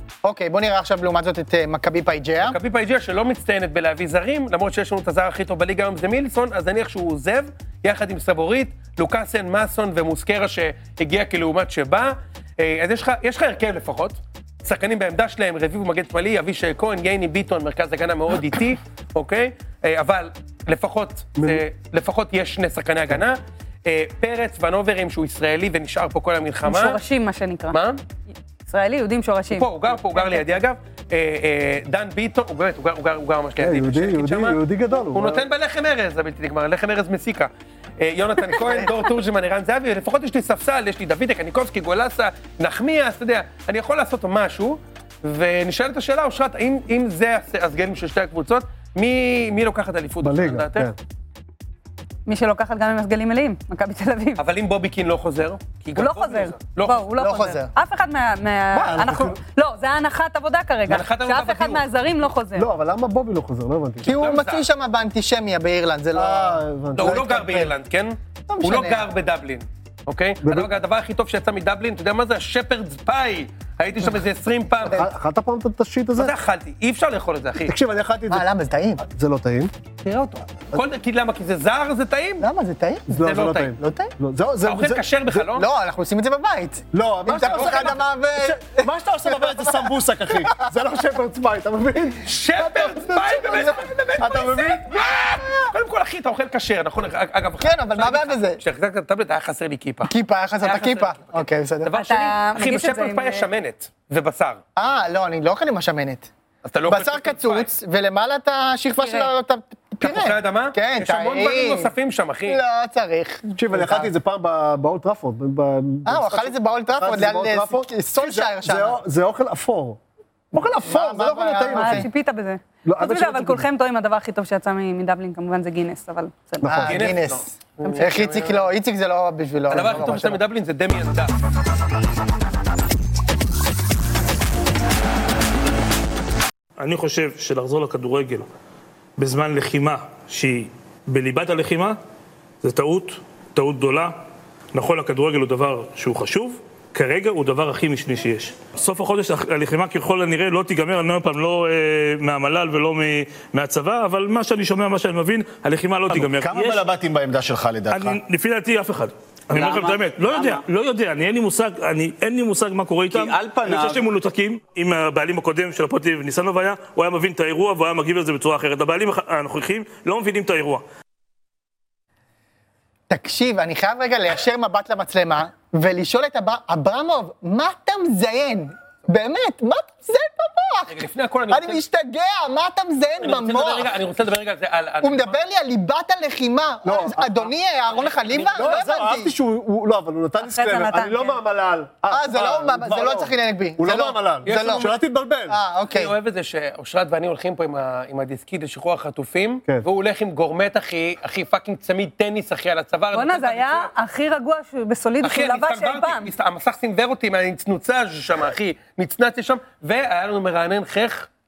אוקיי, בואו נראה עכשיו לעומת זאת את אה, מכבי פייג'יה. מכבי פייג'יה שלא מצטיינת בלהביא זרים, למרות שיש לנו את הזר הכי טוב בליגה היום זה מילסון, אז נניח שהוא עוזב, יחד עם סבורית, לוקאסן, מאסון ומוסקרה שהגיע כלעומת שבא. אה, אז יש לך- יש לך הרכב לפחות. שחקנים בעמדה שלהם, רביבו מגן שמאלי, אבישי כהן, ייני ביטון, מרכז הגנה מאוד איטי, אוקיי? אה, אבל לפחות, אה, לפחות יש שני שחקני הגנה. אה, פרץ ונוברים, שהוא ישראלי ונשאר פה כל המלחמה. שורשים, מה שנקרא. אה, מה? ישראלי, יהודים שורשים. כן. פה, הוא גר פה, הוא גר לידי אגב. אה, אה, דן ביטון, הוא באמת, הוא גר- הוא גר- הוא גר ממש לידי. כן, יהודי, יש לי יהודי, שמה. יהודי גדול. הוא נותן בלחם ארז, זה בלתי נגמר, לחם ארז מסיקה. אה, יונתן כהן, דור תורג'מן, ערן זהבי, לפחות יש לי ספסל, יש לי דוידק, הניקובסקי, גולסה, נחמיאס, אתה יודע, אני יכול לעשות משהו, ונשאלת השאלה, אושרת, האם אם זה הס- הסגלים של שתי הקבוצות, מי מי לוקחת אליפות? בליגה, לדעתך? כן. מי שלוקחת גם עם הסגלים מלאים, מכבי תל אביב. אבל אם בוביקין לא חוזר? כי הוא גם לא בוביקין חוזר. לא בואו, הוא לא לא חוזר. חוזר. אף אחד מה... מה, מה- אנחנו אנחנו... כאילו- לא, זה הנחת עבודה כרגע. הנחת עבודה שאף אחד בדיוק. מהזרים לא חוזר. לא, אבל למה בובי לא חוזר? לא הבנתי. כי הוא גם מצוי זר. שם באנטישמיה באירלנד, זה לא... אה, לא, הבנתי. הוא לא גר התקבל. באירלנד, כן? לא הוא לא משנה. גר בדבלין, אוקיי? הדבר- הדבר הכי טוב שיצא מדבלין, אתה יודע מה זה? השפרדס פאי. הייתי שם איזה 20 פעם. אה, אכ- אכלת פעם את השיט הזה? מה זה אכלתי? אי אפשר לאכול את זה, אחי. תקשיב, אני אכלתי את זה. אה, למה זה טעים? זה לא טעים. תראה אותו. כל- כי למה? כי זה זר, זה טעים? למה זה טעים? זה לא לא- זה לא טעים. טעים. לא טעים? לא, זה- זה- אתה אוכל זה- כשר זה- בכלל, לא? לא, אנחנו עושים את זה בבית. לא, אם מה אתה שאתה עושה אוכל... אדמה ו... מה שאתה עושה בבית זה סמבוסק, אחי. זה לא שפרדס פאי, אתה מבין? שפרדס פאי באמת, באמת, אתה מבין? אה! קודם כל, אחי, אתה אוכל כשר, נכון? אגב, כן, אבל מה הבעיה בזה? כשהחזקת את הטאבלט היה חסר לי כיפה. כיפה, היה חסר היה את הכיפה. חסר. אוקיי, בסדר. דבר אתה שני, אחי, מגיש את זה בשפרדס עם- אה, פאי יש שמנת ובשר. אה, לא, אני לא אוכל עם השמנת. אז אתה לא אוכל בשר שפרדס קצוץ, ולמעלה את השכבה של פירה. הפירה. תפוחי אדמה? כן, טעים. יש המון דברים נוספים שם, אחי. לא צריך. תקשיב, אני אכלתי את זה פעם ב- באולט טראפורד. ב- ב- אוקיי. אה, הוא במשחק אכל את זה באולט טראפורד, אכל את זה ליד, באולט אה, טראפורד. ס- סולשייר זה- שם. זה- זה אוכל אפור. אוכל אפור, זה מה לא אוכל הבעיה? טעים. מה, אחי. מה ציפית בזה? לא, חוץ אבל מזה, שלא אבל ציפיתי. כולכם טועים, הדבר הכי טוב שיצא מ- מדבלין כמובן זה גינס, אבל בסדר. נכון. אה, גינס, גינס. איך איציק לא, איציק זה לא בשבילו. הדבר לא הכי טוב ממש שאתה לא. מדבלין זה דמיאן דף. אני חושב שלחזור לכדורגל בזמן לחימה שהיא בליבת הלחימה, זה טעות, טעות גדולה. נכון, הכדורגל הוא דבר שהוא חשוב, כרגע הוא הדבר הכי משני שיש. סוף החודש הח- הלחימה ככל הנראה לא תיגמר, אני עוד פעם לא אה, מהמל"ל ולא מ- מהצבא, אבל מה שאני שומע, מה שאני מבין, הלחימה לא תיגמר. כמה יש- בלבטים בעמדה שלך לדעתך? אני, לפי דעתי אף אחד. אני אומר לכם את האמת, לא יודע, לא יודע, אני אין לי מושג, אני אין לי מושג מה קורה איתם. על אני פניו- חושב שהם מנותקים, אם הבעלים הקודם של הפרטי ניסנוב היה, הוא היה מבין את האירוע והוא היה מגיב לזה בצורה אחרת. הבעלים הח- הנוכחים לא מבינים את האירוע. תקשיב, אני חייב רגע ליישר מבט למצלמה, ולשאול את אבר- אברמוב, מה אתה מזיין? באמת, מה אתה מזיין במוח? רגע, לפני הכל אני רוצה- אני משתגע, מה אתה מזיין אני רוצה לדבר רגע- במוח? אני רוצה לדבר רגע על זה, על... על- הוא מדבר לי על ליבת הלחימה. לא, אז אדוני אה, אהרון חליבה? לא, לא זהו, אהבתי הבנתי. שהוא, הוא- לא, אבל הוא נתן אחרי זה דיסקלמר, נתן, אני לא כן. מהמל"ל. אה, זה לא הוא מה- כבר זה לא צחי הנגבי. הוא זה לא לא. מהמל"ל. זה לא. שלא תתבלבל. אה, אוקיי. אני אוהב את זה שאושרת ואני הולכים פה עם ה- עם הדיסקית לשחרור החטופים, כן. והוא הולך עם גורמט, אחי, אחי פאקינג צמיד טניס, אחי, על הצוואר. בואנה, נותן זה את היה הביצוע. הכי רגוע בסולידי שהוא אחי, אני לבש אי פעם. הסתנוורתי, מסת- המסך סינוור אותי מהנצנוצה שם, אחי, נצנצתי שם, והיה לנו מרענן חך,